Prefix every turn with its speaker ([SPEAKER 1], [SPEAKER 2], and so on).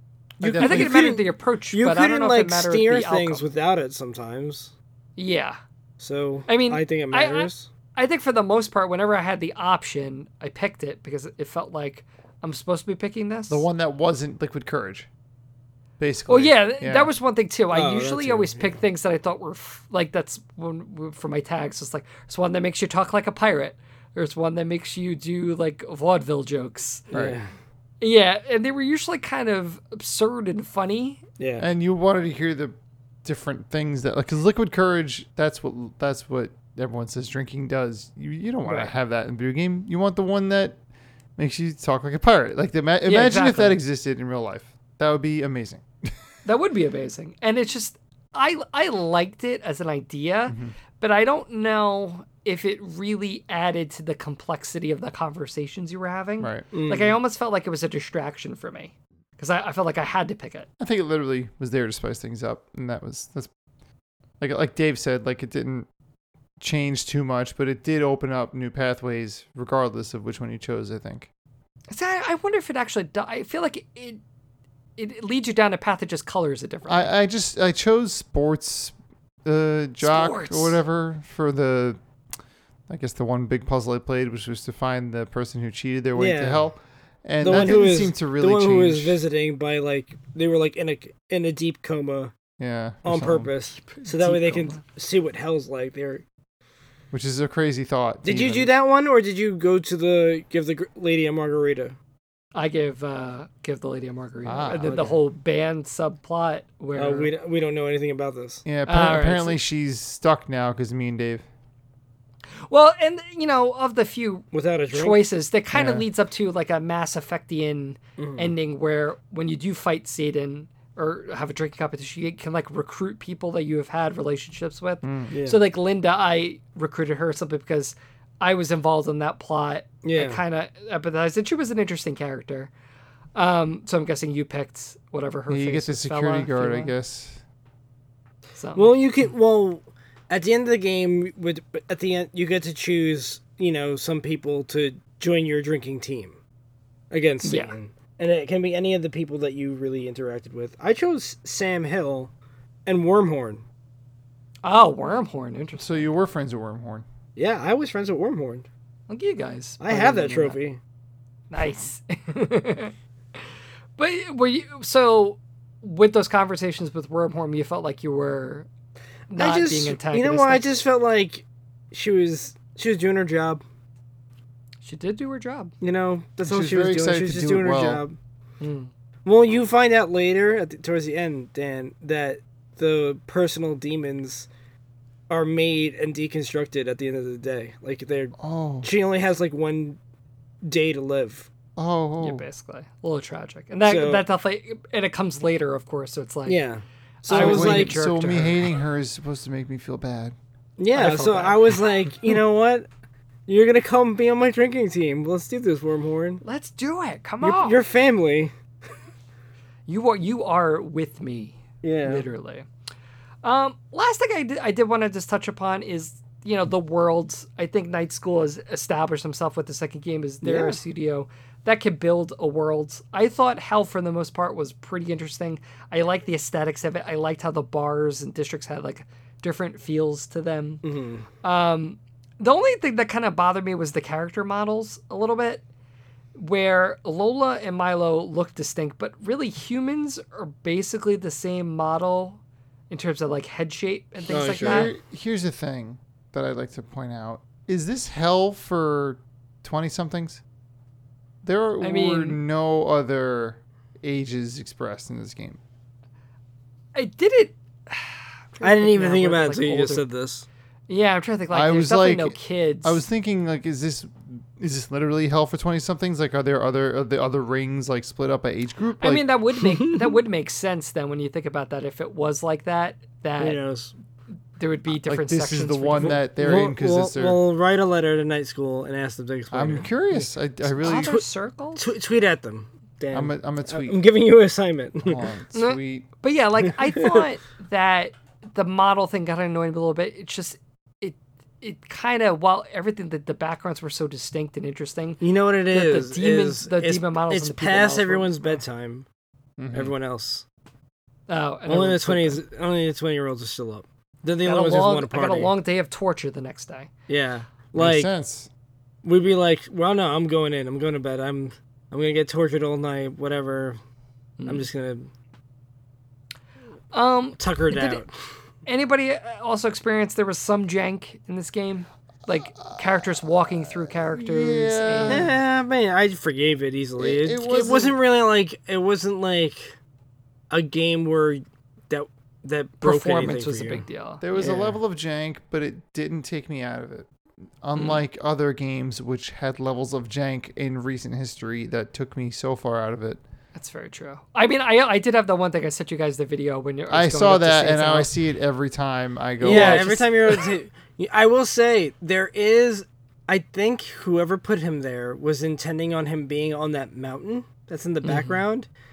[SPEAKER 1] I
[SPEAKER 2] I think
[SPEAKER 1] definitely-
[SPEAKER 2] it mattered
[SPEAKER 3] couldn't-
[SPEAKER 2] the approach,
[SPEAKER 3] You
[SPEAKER 2] but I don't
[SPEAKER 3] couldn't
[SPEAKER 2] know if
[SPEAKER 3] like
[SPEAKER 2] it mattered
[SPEAKER 3] steer
[SPEAKER 2] the
[SPEAKER 3] things
[SPEAKER 2] outcome.
[SPEAKER 3] without it sometimes.
[SPEAKER 2] Yeah,
[SPEAKER 3] So
[SPEAKER 2] I mean,
[SPEAKER 3] I think it
[SPEAKER 2] I- I-
[SPEAKER 3] matters.
[SPEAKER 2] I think for the most part, whenever I had the option, I picked it because it felt like, I'm supposed to be picking this.
[SPEAKER 1] The one that wasn't Liquid Courage, basically.
[SPEAKER 2] Well, yeah, th that was one thing too. I
[SPEAKER 3] Oh,
[SPEAKER 2] usually
[SPEAKER 3] that's it,
[SPEAKER 2] always pick things that I thought were f- like that's one for my tags. It's like there's one that makes you talk like a pirate. There's one that makes you do like vaudeville jokes.
[SPEAKER 1] Right.
[SPEAKER 3] Yeah.
[SPEAKER 2] Yeah, and they were usually kind of absurd and funny.
[SPEAKER 3] Yeah.
[SPEAKER 1] and you wanted to hear the different things that like because liquid courage that's what that's what everyone says drinking does you, you don't want
[SPEAKER 2] Right.
[SPEAKER 1] to have that in a video game you want the one that makes you talk like a pirate like the, ima- imagine if that
[SPEAKER 2] exactly.
[SPEAKER 1] existed in real life that would be amazing
[SPEAKER 2] That would be amazing. And it's just I I liked it as an idea,
[SPEAKER 1] Mm-hmm.
[SPEAKER 2] but I don't know if it really added to the complexity of the conversations you were having.
[SPEAKER 1] right
[SPEAKER 2] Like I almost felt like it was a distraction for me because I, I felt like I had to pick it.
[SPEAKER 1] i think it literally was there to spice things up and that was that's like like dave said like it didn't change too much but it did open up new pathways regardless of which one you chose i think
[SPEAKER 2] See, I, I wonder if it actually. do- I feel like it, it it leads you down a path that just colors a different.
[SPEAKER 1] I, I just I chose sports uh jock
[SPEAKER 2] Sports.
[SPEAKER 1] or whatever for the I guess the one big puzzle I played which was to find the person who cheated their way to
[SPEAKER 3] Yeah.
[SPEAKER 1] hell. And
[SPEAKER 3] the
[SPEAKER 1] that
[SPEAKER 3] one
[SPEAKER 1] didn't
[SPEAKER 3] who was
[SPEAKER 1] seem to really
[SPEAKER 3] the one
[SPEAKER 1] change.
[SPEAKER 3] who was visiting by like they were like in a in a deep coma
[SPEAKER 1] yeah. or
[SPEAKER 3] on
[SPEAKER 1] something.
[SPEAKER 3] purpose, so that way they
[SPEAKER 2] Deep
[SPEAKER 3] can
[SPEAKER 2] coma.
[SPEAKER 3] see what hell's like. They're
[SPEAKER 1] Which is a crazy thought.
[SPEAKER 3] Did you do that one, or did you go to the give the gr- lady a margarita?
[SPEAKER 2] I give uh give the lady a margarita,
[SPEAKER 1] Ah,
[SPEAKER 2] and then the
[SPEAKER 3] okay.
[SPEAKER 2] whole band subplot where
[SPEAKER 3] Uh, we don't- we don't know anything about this.
[SPEAKER 1] Yeah, appa-
[SPEAKER 2] All right,
[SPEAKER 1] apparently she's stuck now because me and Dave.
[SPEAKER 2] well, and you know of the few
[SPEAKER 3] Without a drink,
[SPEAKER 2] choices that kind of
[SPEAKER 1] Yeah.
[SPEAKER 2] leads up to like a Mass Effectian
[SPEAKER 3] Mm.
[SPEAKER 2] ending where when you do fight Satan or have a drinking competition, you can like recruit people that you have had relationships with.
[SPEAKER 3] Yeah.
[SPEAKER 2] So like Linda, I recruited her simply because I was involved in that plot.
[SPEAKER 3] Yeah.
[SPEAKER 2] I kind of empathized, and she was an interesting character. Um, so I'm guessing you picked whatever her.
[SPEAKER 1] Yeah, you get
[SPEAKER 2] face
[SPEAKER 1] the
[SPEAKER 2] was,
[SPEAKER 1] security
[SPEAKER 2] Fella,
[SPEAKER 1] guard, I
[SPEAKER 2] Fela,
[SPEAKER 1] guess.
[SPEAKER 2] something.
[SPEAKER 3] Well, you can. Well, at the end of the game, with at the end, you get to choose. You know, some people to join your drinking team against
[SPEAKER 2] Yeah.
[SPEAKER 3] Satan, and it can be any of the people that you really interacted with. I chose Sam Hill and Wormhorn.
[SPEAKER 2] oh, Wormhorn, interesting.
[SPEAKER 1] So you were friends with Wormhorn.
[SPEAKER 3] Yeah, I was friends with Wormhorn.
[SPEAKER 2] Look at you guys.
[SPEAKER 3] I have that
[SPEAKER 2] Better than
[SPEAKER 3] trophy.
[SPEAKER 2] Nice. but were you so with those conversations with Wormhorn? You felt like you were not
[SPEAKER 3] I just,
[SPEAKER 2] being
[SPEAKER 3] you
[SPEAKER 2] antagonistic.
[SPEAKER 3] know what? I just felt like she was she was doing her job.
[SPEAKER 2] she did do her job.
[SPEAKER 3] You know, that's
[SPEAKER 1] She
[SPEAKER 3] all
[SPEAKER 1] was
[SPEAKER 3] she was
[SPEAKER 1] very
[SPEAKER 3] doing.
[SPEAKER 1] excited
[SPEAKER 3] She was
[SPEAKER 1] to
[SPEAKER 3] just
[SPEAKER 1] do it
[SPEAKER 3] doing her
[SPEAKER 1] well.
[SPEAKER 3] job.
[SPEAKER 2] Mm.
[SPEAKER 3] Well, you find out later, at the, towards the end, Dan, that the personal demons are made and deconstructed at the end of the day. Like they're
[SPEAKER 1] Oh.
[SPEAKER 3] she only has like one day to live.
[SPEAKER 1] Oh.
[SPEAKER 2] Yeah, basically, a little tragic, and that
[SPEAKER 3] So-
[SPEAKER 2] that definitely, and it comes later, of course. So it's like,
[SPEAKER 3] Yeah. So
[SPEAKER 2] I
[SPEAKER 3] I
[SPEAKER 1] So
[SPEAKER 3] was
[SPEAKER 1] wait,
[SPEAKER 2] wouldn't
[SPEAKER 3] like,
[SPEAKER 2] jerk
[SPEAKER 1] so
[SPEAKER 2] to
[SPEAKER 1] me
[SPEAKER 2] her.
[SPEAKER 1] hating her is supposed to make me feel bad.
[SPEAKER 2] I
[SPEAKER 3] yeah.
[SPEAKER 2] felt
[SPEAKER 3] so
[SPEAKER 2] bad.
[SPEAKER 3] I was like, you know what? You're gonna come be on my drinking team. Let's do this, Wormhorn.
[SPEAKER 2] let's do it. Come
[SPEAKER 3] You're,
[SPEAKER 2] on,
[SPEAKER 3] you're family.
[SPEAKER 2] you are you are with me.
[SPEAKER 3] Yeah.
[SPEAKER 2] literally. Um, last thing I did, I did want to just touch upon is you know the worlds. I think Night School has established himself with the second game. Is they're
[SPEAKER 3] Yeah.
[SPEAKER 2] a studio that could build a world. I thought Hell for the most part was pretty interesting. I liked the aesthetics of it. I liked how the bars and districts had like different feels to them. Um, the only thing that kind of bothered me was the character models a little bit where Lola and Milo look distinct, but really humans are basically the same model in terms of like head shape and things
[SPEAKER 3] Oh,
[SPEAKER 2] like
[SPEAKER 3] sure.
[SPEAKER 2] that.
[SPEAKER 1] Here- here's the thing that I'd like to point out: is this hell for twenty somethings? There
[SPEAKER 2] I
[SPEAKER 1] were
[SPEAKER 2] mean-
[SPEAKER 1] no other ages expressed in this game.
[SPEAKER 2] I did it.
[SPEAKER 3] I didn't even
[SPEAKER 2] now
[SPEAKER 3] think
[SPEAKER 2] we're,
[SPEAKER 3] about it
[SPEAKER 2] like,
[SPEAKER 3] until you just
[SPEAKER 2] older.
[SPEAKER 3] said this.
[SPEAKER 2] Yeah, I'm trying to think. Like,
[SPEAKER 1] I
[SPEAKER 2] there's
[SPEAKER 1] was,
[SPEAKER 2] definitely
[SPEAKER 1] like-
[SPEAKER 2] no kids.
[SPEAKER 1] I was thinking, like, is this is this literally hell for twenty somethings? Like, are there other are the other rings like split up by age group?
[SPEAKER 2] I
[SPEAKER 1] Like,
[SPEAKER 2] mean, that would make that would make sense then when you think about that. If it was like that, that
[SPEAKER 3] Who knows?
[SPEAKER 2] there would be
[SPEAKER 1] like
[SPEAKER 2] different
[SPEAKER 1] this
[SPEAKER 2] sections.
[SPEAKER 1] is the
[SPEAKER 2] for
[SPEAKER 1] one
[SPEAKER 2] different-
[SPEAKER 1] that they're
[SPEAKER 3] we'll,
[SPEAKER 1] in because
[SPEAKER 3] we'll,
[SPEAKER 1] it's their.
[SPEAKER 3] we'll write a letter to night school and ask them to explain.
[SPEAKER 1] I'm
[SPEAKER 3] it.
[SPEAKER 1] curious. I, I really.
[SPEAKER 2] Other circles.
[SPEAKER 3] Tw- tweet at them. Dan.
[SPEAKER 1] I'm a, I'm a
[SPEAKER 3] I'm
[SPEAKER 1] tweet.
[SPEAKER 3] giving you an assignment.
[SPEAKER 1] Hold on,
[SPEAKER 2] No.
[SPEAKER 1] tweet.
[SPEAKER 2] But yeah, like I thought that the model thing got annoying me a little bit. It's just it it kind of while everything the, the backgrounds were so distinct and interesting.
[SPEAKER 3] you know what it
[SPEAKER 2] the
[SPEAKER 3] is?
[SPEAKER 2] demons-
[SPEAKER 3] is-
[SPEAKER 2] the
[SPEAKER 3] it's,
[SPEAKER 2] demon models
[SPEAKER 3] It's
[SPEAKER 2] and the people models
[SPEAKER 3] past
[SPEAKER 2] were- Mm-hmm.
[SPEAKER 3] everyone's bedtime.
[SPEAKER 1] Mhm.
[SPEAKER 3] Everyone else.
[SPEAKER 2] Oh, and
[SPEAKER 3] Only
[SPEAKER 2] everyone
[SPEAKER 3] the
[SPEAKER 2] slept in.
[SPEAKER 3] twenties. Only the twenty year olds are still up. They're the
[SPEAKER 2] I
[SPEAKER 3] only
[SPEAKER 2] got,
[SPEAKER 3] ones
[SPEAKER 2] a
[SPEAKER 3] who
[SPEAKER 2] long,
[SPEAKER 3] want to
[SPEAKER 2] I
[SPEAKER 3] party.
[SPEAKER 2] got a long day of torture the next day.
[SPEAKER 3] yeah,
[SPEAKER 1] Makes
[SPEAKER 3] like
[SPEAKER 1] sense.
[SPEAKER 3] we'd be like, well, no, I'm going in. I'm going to bed. I'm I'm I'm gonna get tortured all night, whatever.
[SPEAKER 2] Mm.
[SPEAKER 3] I'm just gonna
[SPEAKER 2] Um,
[SPEAKER 3] tucker it
[SPEAKER 2] Did
[SPEAKER 3] out.
[SPEAKER 2] it- anybody uh, also experience there was some jank in this game, like characters walking through characters.
[SPEAKER 1] yeah.
[SPEAKER 2] and-
[SPEAKER 3] Eh, man, I forgave it easily. It,
[SPEAKER 1] It- it
[SPEAKER 3] it, wasn't,
[SPEAKER 1] wasn't-
[SPEAKER 3] really like it wasn't like a game where that that broke anything
[SPEAKER 2] performance
[SPEAKER 3] for
[SPEAKER 2] was a
[SPEAKER 3] you.
[SPEAKER 2] big deal.
[SPEAKER 1] There was a
[SPEAKER 3] Yeah.
[SPEAKER 1] level of jank, but it didn't take me out of it. Unlike other games which had levels of jank in recent history that took me so far out of it.
[SPEAKER 2] That's very true. I mean, I I did have the one thing I sent you guys the video when you're.
[SPEAKER 1] I saw that and now I see it every time I go
[SPEAKER 3] Yeah,
[SPEAKER 1] up.
[SPEAKER 3] every time you're, I will say there is. I think whoever put him there was intending on him being on that mountain that's in the
[SPEAKER 1] Mm-hmm.
[SPEAKER 3] background,